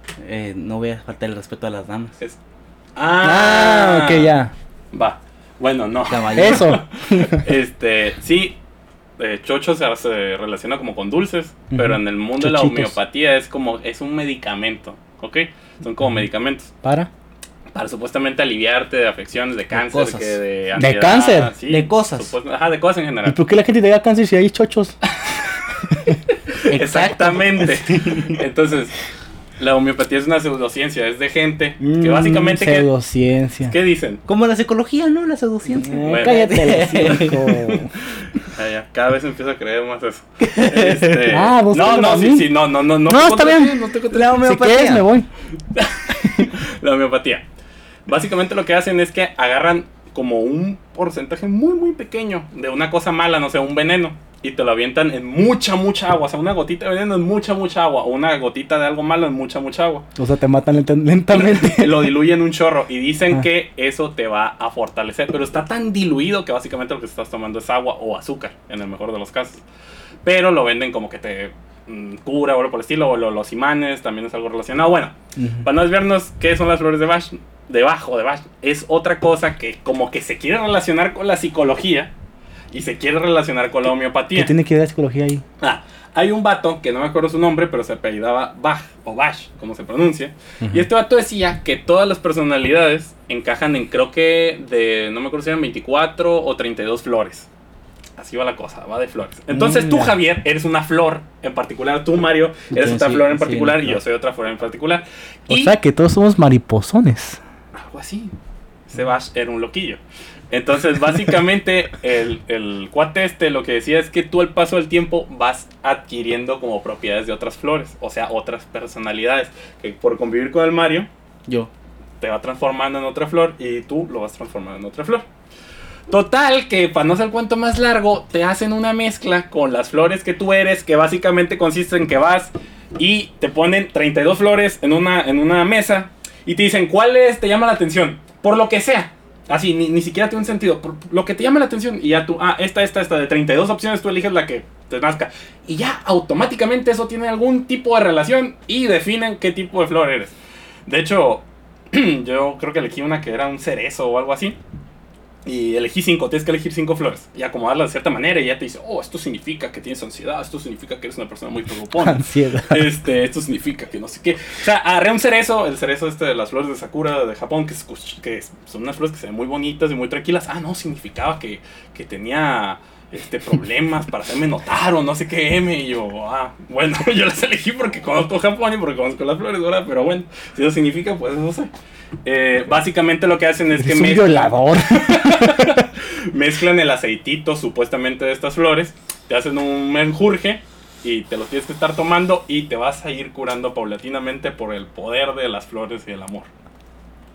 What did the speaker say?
Eh, no voy a faltar el respeto a las damas. Es- Ah, ok, ya. Va. Bueno, no. Caballero. Eso. Este, sí, eh, chocho se, se relaciona como con dulces, Ujú. pero en el mundo de la Chochitos. homeopatía es como, es un medicamento, ¿ok? Son como medicamentos Para. para supuestamente aliviarte de afecciones, de cáncer, cosas. que de, ansiedad, cáncer? sí, De cosas. supuest- Ajá, de cosas en ¿Y general. por qué la gente te da cáncer si hay chochos? Exacto. Exactamente. Entonces, la homeopatía es una pseudociencia, es de gente que Mm, básicamente, ¿qué- Pseudociencia. ¿qué dicen? Como la psicología, ¿no? La seduciencia. Eh, Bueno. Cállate, loco. Ah, ya, Cada vez empiezo a creer más eso. Este, Ah, vos no, te no, lo sí, vi. sí, no, no, no, no. pues, No, te está conté, bien. no te conté. La Si homeopatía. quieres, me voy. La homeopatía. Básicamente lo que hacen es que agarran como un porcentaje muy, muy pequeño de una cosa mala, no sé, un veneno, y te lo avientan en mucha, mucha agua. O sea, una gotita de veneno en mucha, mucha agua, o una gotita de algo malo en mucha, mucha agua. O sea, te matan lenta- lentamente. Lo diluyen un chorro y dicen Ah. que eso te va a fortalecer, pero está tan diluido que básicamente lo que estás tomando es agua o azúcar, en el mejor de los casos. Pero lo venden como que te mm, cura o algo por el estilo, o lo- los imanes también es algo relacionado. Bueno, Ujú. para no desviarnos, ¿qué son las flores de Bach? Debajo de Bach. Es otra cosa que como que se quiere relacionar con la psicología y se quiere relacionar con la ¿Qué homeopatía. tiene que ver la psicología ahí? Ah, hay un vato que no me acuerdo su nombre, pero se apellidaba Bach o Bach, como se pronuncia. Y este vato decía que todas las personalidades encajan en creo que de, no me acuerdo si eran 24 o 32 flores. Así va la cosa, va de flores. Entonces tú, Mira. Javier, eres una flor en particular. Tú, Mario, eres Yo otra sí, flor en sí, particular una y yo flor. soy otra flor en particular. O Y- sea, que todos somos mariposones. algo así. Sebas era un loquillo. Entonces, básicamente, el, el cuate este lo que decía es que tú al paso del tiempo vas adquiriendo como propiedades de otras flores, o sea, otras personalidades, que por convivir con el Mario Yo. te va transformando en otra flor y tú lo vas transformando en otra flor. Total, que para no hacer el cuento más largo, te hacen una mezcla con las flores que tú eres, que básicamente consiste en que vas y te ponen 32 flores en una, en una mesa y te dicen cuáles te llama la atención, por lo que sea. Así, ni, ni siquiera tiene un sentido, por lo que te llama la atención y ya tú, ah, esta, esta, esta, de 32 opciones tú eliges la que te nazca. Y ya automáticamente eso tiene algún tipo de relación y definen qué tipo de flor eres. De hecho, yo creo que elegí una que era un cerezo o algo así. Y elegí cinco, tienes que elegir cinco flores y acomodarlas de cierta manera. Y ya te dice, oh, esto significa que tienes ansiedad, esto significa que eres una persona muy preocupona. Ansiedad. Este, esto significa que no sé qué. O sea, agarré un cerezo, el cerezo este de las flores de Sakura de Japón, que, es cus- que es- son unas flores que se ven muy bonitas y muy tranquilas. Ah, no, significaba que, que tenía este, problemas para hacerme notar o no sé qué M. Y yo, ah, bueno, yo las elegí porque conozco Japón y porque conozco las flores, ¿verdad? Pero bueno, si eso significa, pues no sé. Eh, básicamente lo que hacen es que Es un mez- violador. mezclan el aceitito supuestamente de estas flores, te hacen un menjurje y te lo tienes que estar tomando y te vas a ir curando paulatinamente por el poder de las flores y el amor.